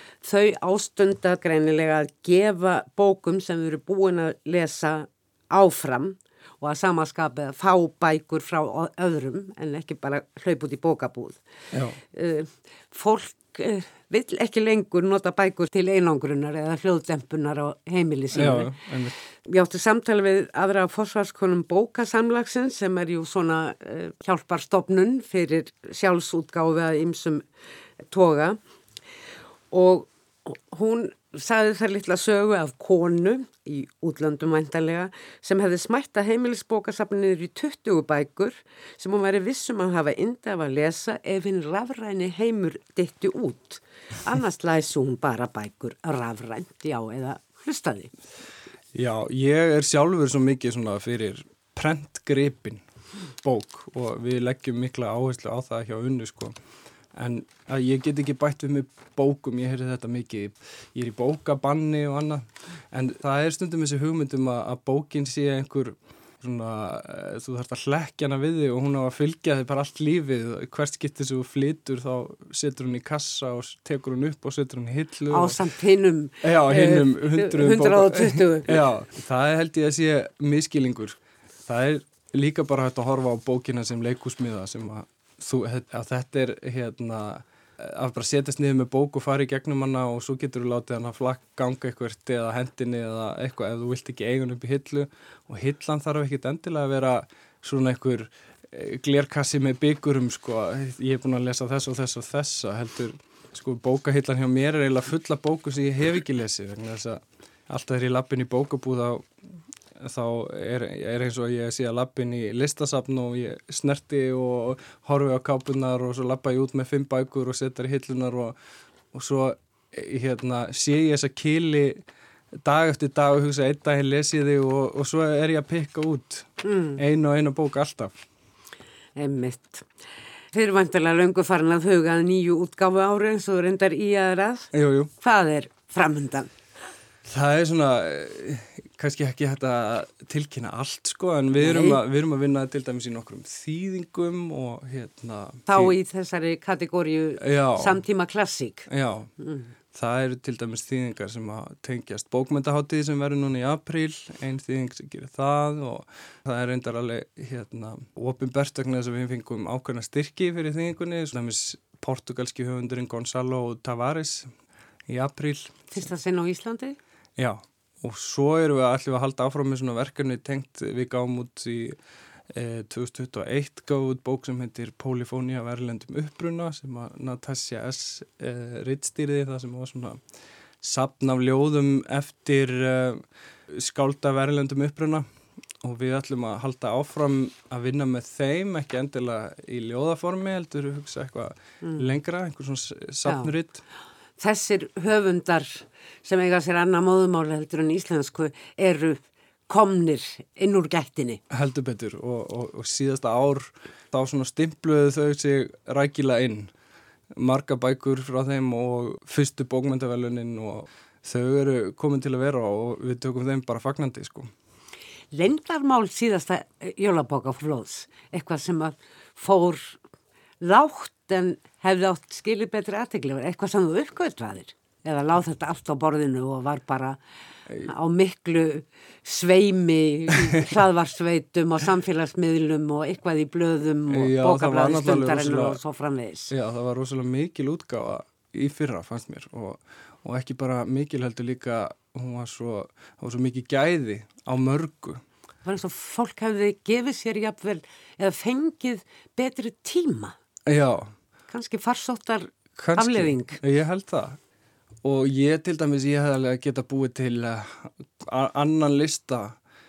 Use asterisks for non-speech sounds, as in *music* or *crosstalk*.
þau ástunda greinilega að gefa bókum sem erum búin að lesa áfram og að samaskapið að fá bækur frá öðrum en ekki bara hlaup út í bókabúð. Uh, fólk uh, vill ekki lengur nota bækur til einangrunar eða hljóðdempunar á heimili sínu. Já, einmitt. Ég átti samtali við aðra fórsvarskonum bókasamlagsins sem er jú svona uh, hjálparstofnun fyrir sjálfsútgáfi að ymsum toga og hún sagði þar litla sögu af konu í útlöndum væntanlega sem hefði smætta heimilisbókasafnir í 20 bækur sem hún væri vissum að hafa indi af að lesa ef hinn rafræni heimur ditti út. Annars læsi hún bara bækur rafrænt, já, eða hlustaði. Já, ég er sjálfur svo mikið fyrir prentgripin bók og við leggjum mikla áherslu á það hjá unnu sko. En ég get ekki bætt við mig bókum, ég heyrði þetta mikið, ég er í bókabanni og annað. En það er stundum þessi hugmyndum að, að bókin sé einhver svona, eh, þú þarfst að hlekja hana við þig og hún á að fylgja þig bara allt lífið. Hvert sem þú flytur þá setur hún í kassa og tekur hún upp og setur hún í hillu. Á samt hinnum Já, hinnum eh, hundruðum 120. *laughs* Já, það er held ég að sé miskilingur. Það er líka bara hægt að horfa á bókina sem leikusmiða sem að, þú, að þetta er hérna að bara setjast niður með bók og fara í gegnum hana og svo getur þú látið hana flakk ganga eitthvað eða hendinni eða eitthvað ef þú vilt ekki eigun upp í hillu. Og hillan þarf ekkit endilega að vera svona einhver eh, glerkassi með byggurum sko, ég er búin að lesa þess og þess og þessa heldur sko bókahillan hjá mér er eiginlega fulla bóku sem ég hef ekki lesið þess að alltaf þegar ég lappin í bókabúð þá, þá er, er eins og ég sé að lappin í listasafn og ég snerti og horfi á kápunar og svo lappa ég út með fimm bækur og setar í hillunar og, og svo eh, hérna, sé ég þessa kili dag eftir dag og hugsa einn les ég þig og, og svo er ég að pikka út mm, einu og einu bók alltaf einmitt. Þeir eru vantilega löngu farin að huga nýju útgáfu ári eins og reyndar í aðrað. Jú, jú. Hvað er framöndan? Það er svona, kannski ekki hægt að tilkynna allt sko en við erum, að, við erum að vinna til dæmis í nokkrum þýðingum og hérna Þá í þessari kategóriu Já. samtíma klassík. Já, það eru til dæmis þýðingar sem að tengjast bókmyndaháttíð sem verður núna í apríl, einn þýðing sem gerir það og það er reyndar alveg hérna ofinbert vegna þess að við fengum ákveðna styrki fyrir þýðingunni, til dæmis portugalski höfundurinn Gonzalo Tavares í apríl. Fyrsta sinn á Íslandi? Já, og svo erum við allir að halda áfram með svona verkefni tengt við gáum út í eh, 2021 gáum út bók sem heitir Polifónia verðlendum uppruna sem að Natasja S. Eh, rittstýriði það sem var svona sapn af ljóðum eftir eh, skálda verðlendum uppruna og við ætlum að halda áfram að vinna með þeim, ekki endilega í ljóðaformi, heldur hugsa eitthvað lengra, einhver svona sapnuritt. Þessir höfundar sem eiga sér annað móðumál heldur en íslensku eru komnir inn úr gættinni. heldur betur og, og, og síðasta ár þá svona stimpluðu þau sig rækilega inn marga bækur frá þeim og fyrstu bókmyndavelunin og þau eru komin til að vera og við tökum þeim bara fagnandi sko. Lendarmál síðasta jólabókaflóðs, eitthvað sem að fór lágt en hefði átt skilið betri aðtegli, eitthvað sem þú uppgötvaðir eða láð þetta allt á borðinu og var bara á miklu sveimi, *laughs* hlaðvarsveitum og samfélagsmiðlum og eitthvað í blöðum og bókablaði stundarinn og svo framvegis. Já, það var rosalega mikil útgáfa í fyrra fannst mér og, og ekki bara mikil heldur líka hún var svo, var svo mikið gæði á mörgu. Það var eins og fólk hefði gefið sér jafnvel eða fengið betri tíma, kannski farsóttar afleðing. Ég held það. Og ég til dæmis, ég hef alveg geta búið til uh, annan lista